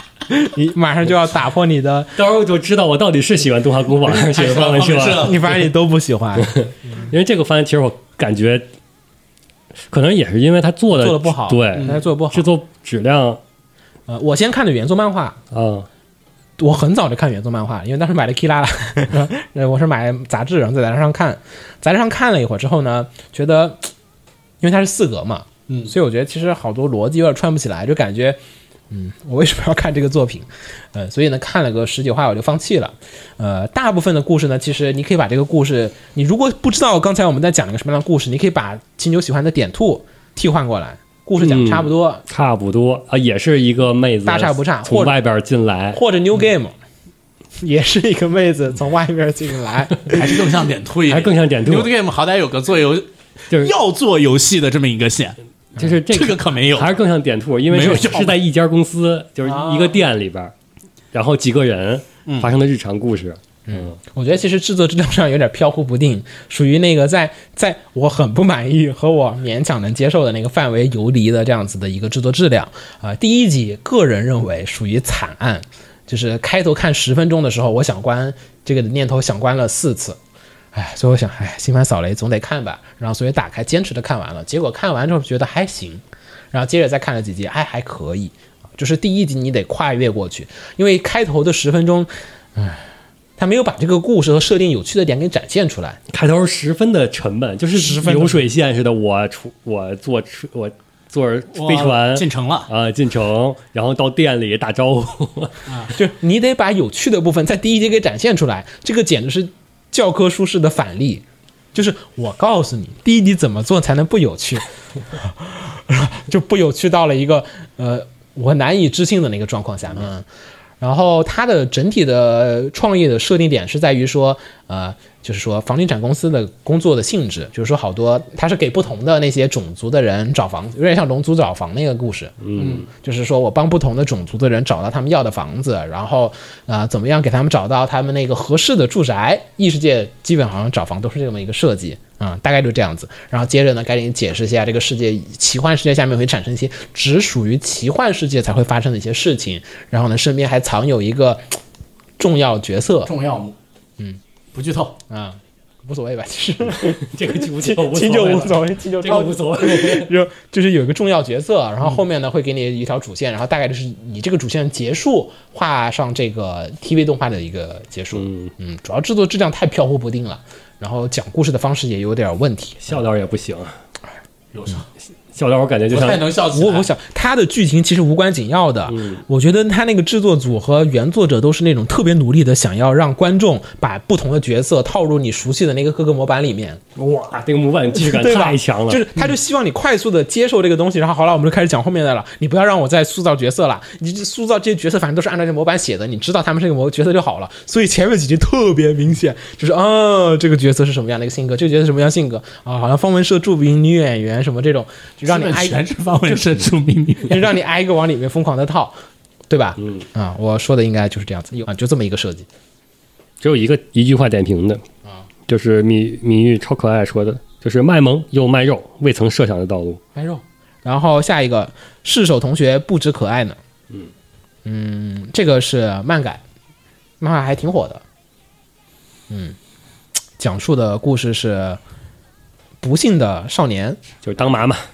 你马上就要打破你的，到时候我就知道我到底是喜欢动画工坊还是喜欢方文社还是喜欢方了。文你发现你都不喜欢，因为这个番其实我感觉，可能也是因为他做的做的不好，对，他做的不好制。作质量啊、呃，我先看的原作漫画，嗯我很早就看原作漫画，因为当时买了 K 拉拉，呃 我是买杂志，然后在杂志上看，杂志上看了一会儿之后呢，觉得，因为它是四格嘛，嗯所以我觉得其实好多逻辑有点串不起来，就感觉，嗯，我为什么要看这个作品？ 呃，所以呢，看了个十几话我就放弃了。呃，大部分的故事呢，其实你可以把这个故事，你如果不知道刚才我们在讲一个什么样的故事，你可以把秦九喜欢的点兔替换过来，故事讲得差不多，差不多啊，也是一个妹子大差不差或从者外边进来，或者 New Game，、也是一个妹子从外面进来。还是更像点兔一点，还更像点兔 New Game 好歹有个做游就是 要做游戏的这么一个线，就是这这个可没有还。是更像点兔，因为没有是用是在一家公司，就是啊一个店里边儿，然后几个人发生的日常故事。嗯，我觉得其实制作质量上有点飘忽不定，属于那个在在我很不满意和我勉强能接受的那个范围游离的这样子的一个制作质量。啊、第一集个人认为属于惨案，就是开头看十分钟的时候，我想关这个的念头想关了四次。哎，所以我想，哎，心烦扫雷总得看吧，然后所以打开坚持的看完了，结果看完之后觉得还行，然后接着再看了几集，哎，还可以，就是第一集你得跨越过去，因为开头的十分钟，唉，他没有把这个故事和设定有趣的点给展现出来。开头十分的沉闷，就是十分地流水线似的。我出我坐出我坐飞哇船进城了，啊进城，然后到店里打招呼， 就是你得把有趣的部分在第一集给展现出来，这个简直是教科书式的反例。就是我告诉你，第一集怎么做才能不有趣， 就不有趣到了一个呃我难以置信的那个状况下面。然后它的整体的创业的设定点是在于说，呃，就是说房地产公司的工作的性质，就是说好多它是给不同的那些种族的人找房，有点像龙族找房那个故事，嗯，就是说我帮不同的种族的人找到他们要的房子，然后呃怎么样给他们找到他们那个合适的住宅，异世界基本好像找房都啊是这么一个设计。啊、大概就这样子。然后接着呢，该给你解释一下这个世界，奇幻世界下面会产生一些只属于奇幻世界才会发生的一些事情。然后呢，身边还藏有一个嘖重要角色重要嗯，不剧透，啊，无所谓吧，其实这个就这个无亲就所谓无了所谓，亲就这个超无所谓。就就是有一个重要角色，然后后面呢会给你一条主线，然后大概就是以这个主线结束，画上这个 TV 动画的一个结束。嗯嗯，主要制作质量太飘忽不定了，然后讲故事的方式也有点问题。笑点儿也不行，有啥？笑点儿我感觉就不像太能笑起我来。我想它的剧情其实无关紧要的，我觉得它那个制作组和原作者都是那种特别努力的，想要让观众把不同的角色套入你熟悉的那个各个模板里面，哇，这个模板即视感对吧太强了，就是他就希望你快速的接受这个东西，然后好了，我们就开始讲后面的了，你不要让我再塑造角色了，你就塑造这些角色反正都是按照这模板写的，你知道他们是个模角色就好了，所以前面几集特别明显，就是啊、这个角色是什么样的一个性格，这个角色是什么样的性格啊，好像方文社著名女演员什么这种，就让你挨全是方文社出秘密，就 让你挨个往里面疯狂的套，对吧？嗯啊，我说的应该就是这样子，有啊，就这么一个设计。只有一个一句话点评的就是米米玉超可爱说的，就是卖萌又卖肉，未曾设想的道路。卖肉。然后下一个世手同学不止可爱呢，嗯这个是漫改，漫画还挺火的，嗯，讲述的故事是不幸的少年，就是当妈妈，